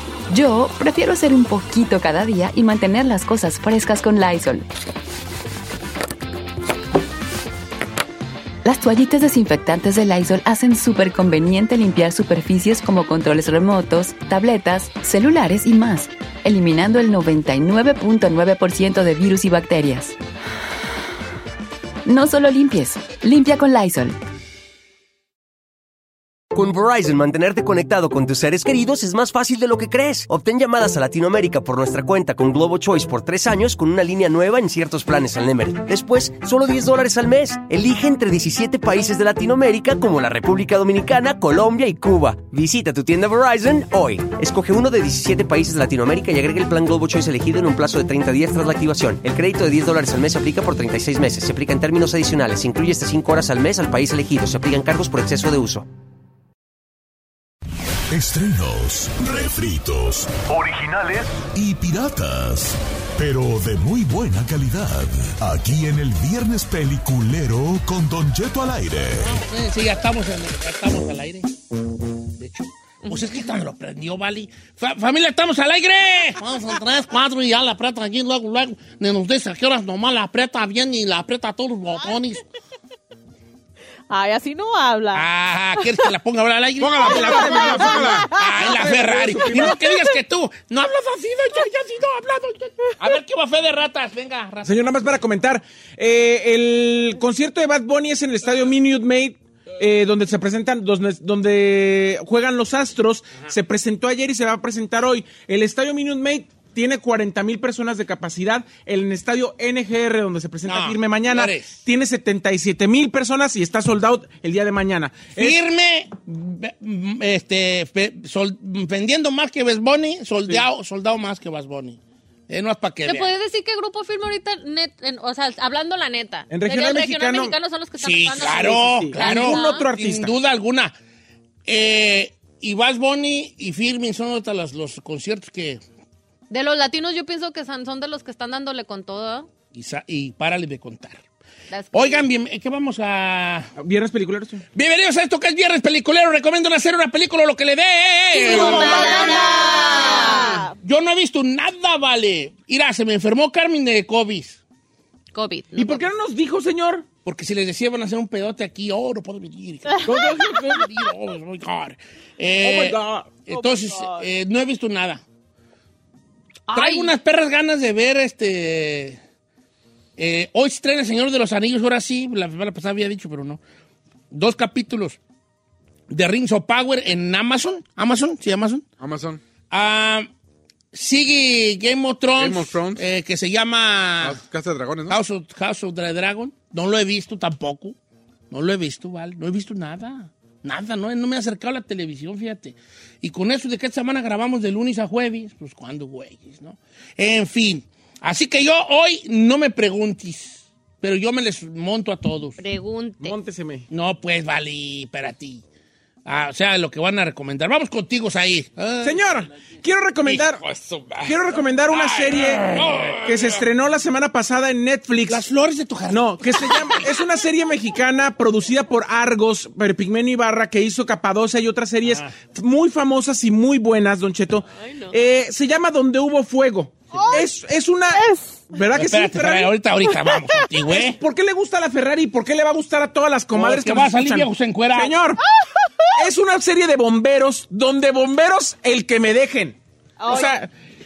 Yo prefiero hacer un poquito cada día y mantener las cosas frescas con Lysol. Las toallitas desinfectantes de Lysol hacen súper conveniente limpiar superficies como controles remotos, tabletas, celulares y más, eliminando el 99.9% de virus y bacterias. No solo limpies, limpia con Lysol. Con Verizon, mantenerte conectado con tus seres queridos es más fácil de lo que crees. Obtén llamadas a Latinoamérica por nuestra cuenta con Globo Choice por tres años con una línea nueva en ciertos planes al Nemer. Después, solo 10 dólares al mes. Elige entre 17 países de Latinoamérica como la República Dominicana, Colombia y Cuba. Visita tu tienda Verizon hoy. Escoge uno de 17 países de Latinoamérica y agrega el plan Globo Choice elegido en un plazo de 30 días tras la activación. El crédito de 10 dólares al mes se aplica por 36 meses. Se aplica en términos adicionales. Se incluye hasta 5 horas al mes al país elegido. Se aplican cargos por exceso de uso. Estrenos, refritos originales y piratas, pero de muy buena calidad. Aquí en el Viernes Peliculero con Don Jeto al aire. Eh, Sí, ya estamos, en- ya estamos al aire. De hecho. Pues es que tan lo prendió, Vali. Fa- ¡Familia, estamos al aire! Vamos a tres, cuatro y ya la aprieta aquí, luego, luego. Ni nos dice a qué horas nomás la aprieta bien y la aprieta todos los botones. Ay, así no habla. Ah, ¿quieres que la ponga ahora al aire? Póngala, póngala, póngala, póngala. ¡Ay, la Ferrari! Y no que digas que tú no hablas así, doña, ya sí no hablado. A ver, ¿qué va a hacer de ratas? Venga, ratas. Señor, nada más para comentar. eh, el concierto de Bad Bunny es en el estadio Minute Maid. eh, donde se presentan, donde, donde juegan los Astros, se presentó ayer y se va a presentar hoy. El estadio Minute Maid tiene 40 mil personas de capacidad. El estadio NGR, donde se presenta No, firme mañana, eres. tiene 77 mil personas y está sold out el día de mañana. Es- Firme, ve- m- este, fe- sol- vendiendo más que Bad Bunny, soldado, soldado más que Bad Bunny. Eh, no es para que ¿Te vean. puedes decir qué grupo firma ahorita? net- en- o sea, hablando la neta. En Sería regional el regional mexicano- mexicano son los que están Sí, actuando. claro, Sí, sí, sí. claro. Ningún otro Sin artista. duda alguna. Eh, y Bad Bunny y Firmin son otras las- los conciertos que... Mm. De los latinos yo pienso que son son de los que están dándole con todo. Y, sa- y párale de contar. Las- Oigan, bien, ¿qué vamos a...? Viernes peliculero. sí. Bienvenidos a esto que es Viernes Peliculero. Recomiendo hacer una película lo que le dé. Yo no he visto nada, vale. Mira, se me enfermó Carmen de COVID. COVID. ¿no? ¿Y por qué no nos dijo, señor? Porque si les decía van a hacer un pedote aquí, oh, no puedo venir. No puedo venir, oh my God. Eh, Oh, my God. Oh, Entonces, my God. eh, no he visto nada. Ay, Traigo unas perras ganas de ver este. eh, hoy se estrena El Señor de los Anillos, ahora sí, la semana pasada había dicho, pero no. Dos capítulos de Rings of Power en Amazon. Amazon, sí, Amazon. Amazon. Ah, sigue Game of Thrones, Game of Thrones. eh, que se llama. Ah, Casa de Dragones, ¿no? House of, House of the Dragon. No lo he visto tampoco. No lo he visto, ¿vale? No he visto nada. Nada, no, no me he acercado a la televisión, fíjate. Y con eso de que esta semana grabamos de lunes a jueves, pues cuando güeyes, ¿no? En fin. Así que yo hoy no me preguntes, pero yo me les monto a todos. Pregunte. Mónteseme. No, pues, vale, para ti. Ah, o sea, lo que van a recomendar. Vamos contigo, Ah. ahí. Señor, quiero recomendar. Quiero recomendar una serie que se estrenó la semana pasada en Netflix. Las flores de tu jardín. No, que se llama. Es una serie mexicana producida por Argos, por Pigmenio Ibarra, que hizo Capadocia y otras series Ah. muy famosas y muy buenas, Don Cheto. Eh, se llama Donde Hubo Fuego. Es, es una. ¿Verdad que Espérate, Ferrari, sí? Ferrari? ahorita, ahorita vamos contigo, ¿eh? ¿Por qué le gusta la Ferrari y por qué le va a gustar a todas las comadres Porque que va nos a salir escuchan? viejo se encuera. Señor, es una serie de bomberos donde bomberos el que me dejen. ¡Ah! o sea,